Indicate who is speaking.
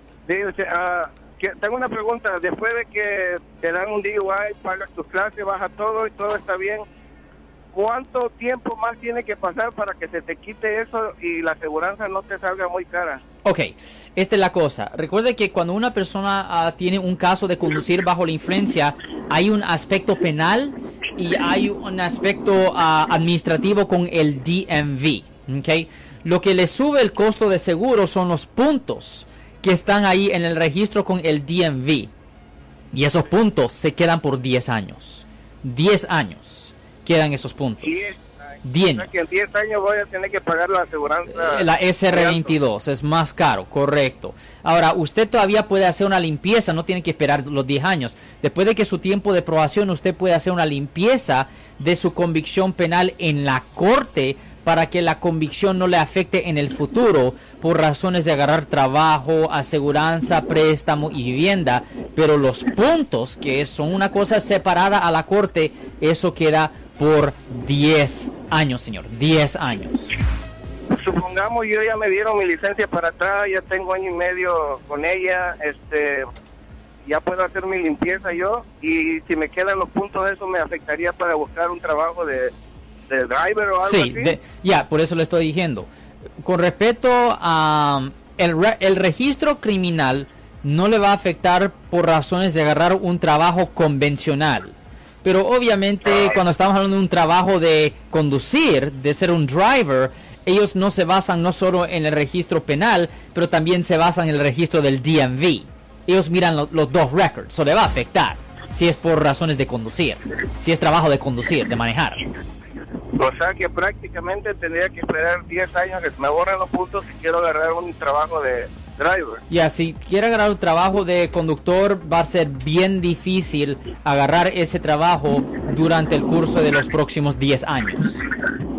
Speaker 1: Sí, ah, que- tengo una pregunta. Después de que te dan un DUI, pagas tus clases, baja todo y todo está bien, ¿cuánto tiempo más tiene que pasar para que se te quite eso y la aseguranza no te salga muy cara?
Speaker 2: Ok, esta es la cosa. Recuerde que cuando una persona ah, tiene un caso de conducir bajo la influencia, hay un aspecto penal y hay un aspecto ah, administrativo con el DMV. ¿Ok? Lo que le sube el costo de seguro son los puntos que están ahí en el registro con el DMV. Y esos puntos se quedan por 10 años. 10 años quedan esos puntos.
Speaker 1: 10
Speaker 2: 10
Speaker 1: O sea que en 10 años voy a tener que pagar la aseguranza.
Speaker 2: Eh, La SR22 es más caro, correcto. Ahora, usted todavía puede hacer una limpieza, no tiene que esperar los 10 años. Después de que su tiempo de probación, usted puede hacer una limpieza de su convicción penal en la corte para que la convicción no le afecte en el futuro por razones de agarrar trabajo, aseguranza, préstamo y vivienda. Pero los puntos, que son una cosa separada a la corte, eso queda por 10 años, señor. 10 años.
Speaker 1: Supongamos yo ya me dieron mi licencia para atrás, ya tengo año y medio con ella, este, ya puedo hacer mi limpieza yo y si me quedan los puntos eso me afectaría para buscar un trabajo de, de driver o algo
Speaker 2: Sí,
Speaker 1: así.
Speaker 2: de- ya, por eso le estoy diciendo. Con respecto a el, re- el registro criminal no le va a afectar por razones de agarrar un trabajo convencional. Pero obviamente cuando estamos hablando de un trabajo de conducir, de ser un driver, ellos no se basan no solo en el registro penal, pero también se basan en el registro del DMV. Ellos miran lo- los dos records, eso le va a afectar si es por razones de conducir, si es trabajo de conducir, de manejar.
Speaker 1: O sea que prácticamente tendría que esperar 10 años que me borren los puntos si quiero agarrar un trabajo de driver.
Speaker 2: Ya, si quiere agarrar un trabajo de conductor, va a ser bien difícil agarrar ese trabajo durante el curso de los próximos 10 años.